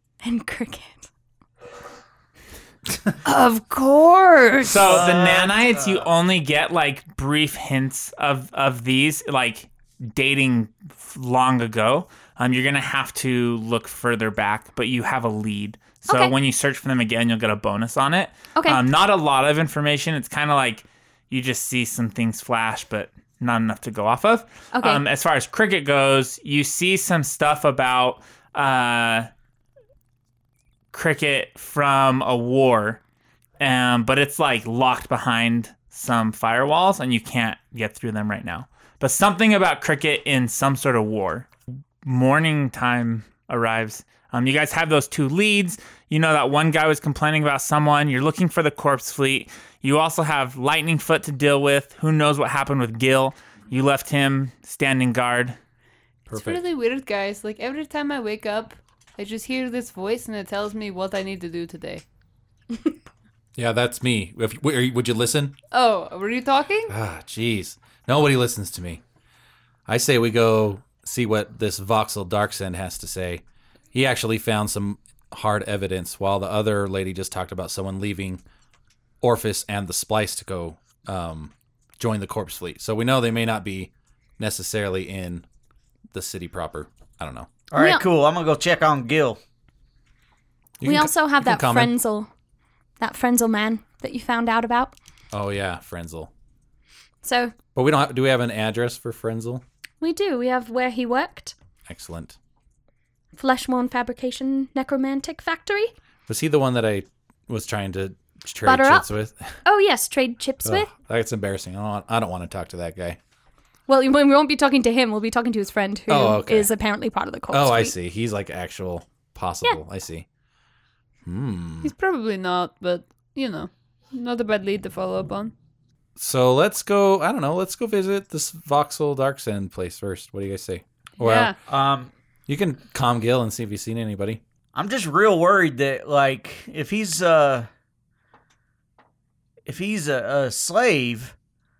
and cricket. of course. So the nanites, you only get like brief hints of of these, like dating f- long ago. Um, you're gonna have to look further back, but you have a lead. So Okay. when you search for them again, you'll get a bonus on it. Okay. Um, not a lot of information. It's kind of like you just see some things flash, but not enough to go off of. Okay. Um, as far as cricket goes, you see some stuff about uh, cricket from a war um, but it's like locked behind some firewalls and you can't get through them right now. But something about cricket in some sort of war. Morning time arrives. Um, you guys have those two leads. You know that one guy was complaining about someone. You're looking for the corpse fleet. You also have Lightning Foot to deal with. Who knows what happened with Gil? You left him standing guard. Perfect. It's really weird, guys. Like every time I wake up, I just hear this voice and it tells me what I need to do today. Yeah, that's me. If, w- are you- would you listen? Oh, were you talking? Ah, jeez. Nobody listens to me. I say we go see what this Voxel Darkson has to say. He actually found some hard evidence while the other lady just talked about someone leaving Orphis and the Splice to go um, join the Corpse Fleet. So we know they may not be necessarily in the city proper. I don't know. All right, Yeah. cool. I'm gonna go check on Gil. You we can- also have you can that comment. Frenzel, that Frenzel man that you found out about. Oh, yeah, Frenzel. So But we don't have, do we have an address for Frenzel? we do. We have where he worked, Excellent. Fleshmourne Fabrication Necromantic Factory. Was he the one that I was trying to trade Butter chips up. with? Oh yes, trade chips Ugh, with. that's embarrassing. I don't, want, I don't want to talk to that guy. Well, we won't be talking to him. We'll be talking to his friend, who is Oh, okay. apparently part of the corpse. Oh, I fleet. see. He's like actual possible. I see. Hmm. He's probably not, but you know, not a bad lead to follow up on. So let's go. I don't know. Let's go visit this Voxel Darksend place first. What do you guys say? Or yeah. Um, you can calm Gil and see if he's seen anybody. I'm just real worried that like if he's uh if he's a, a slave,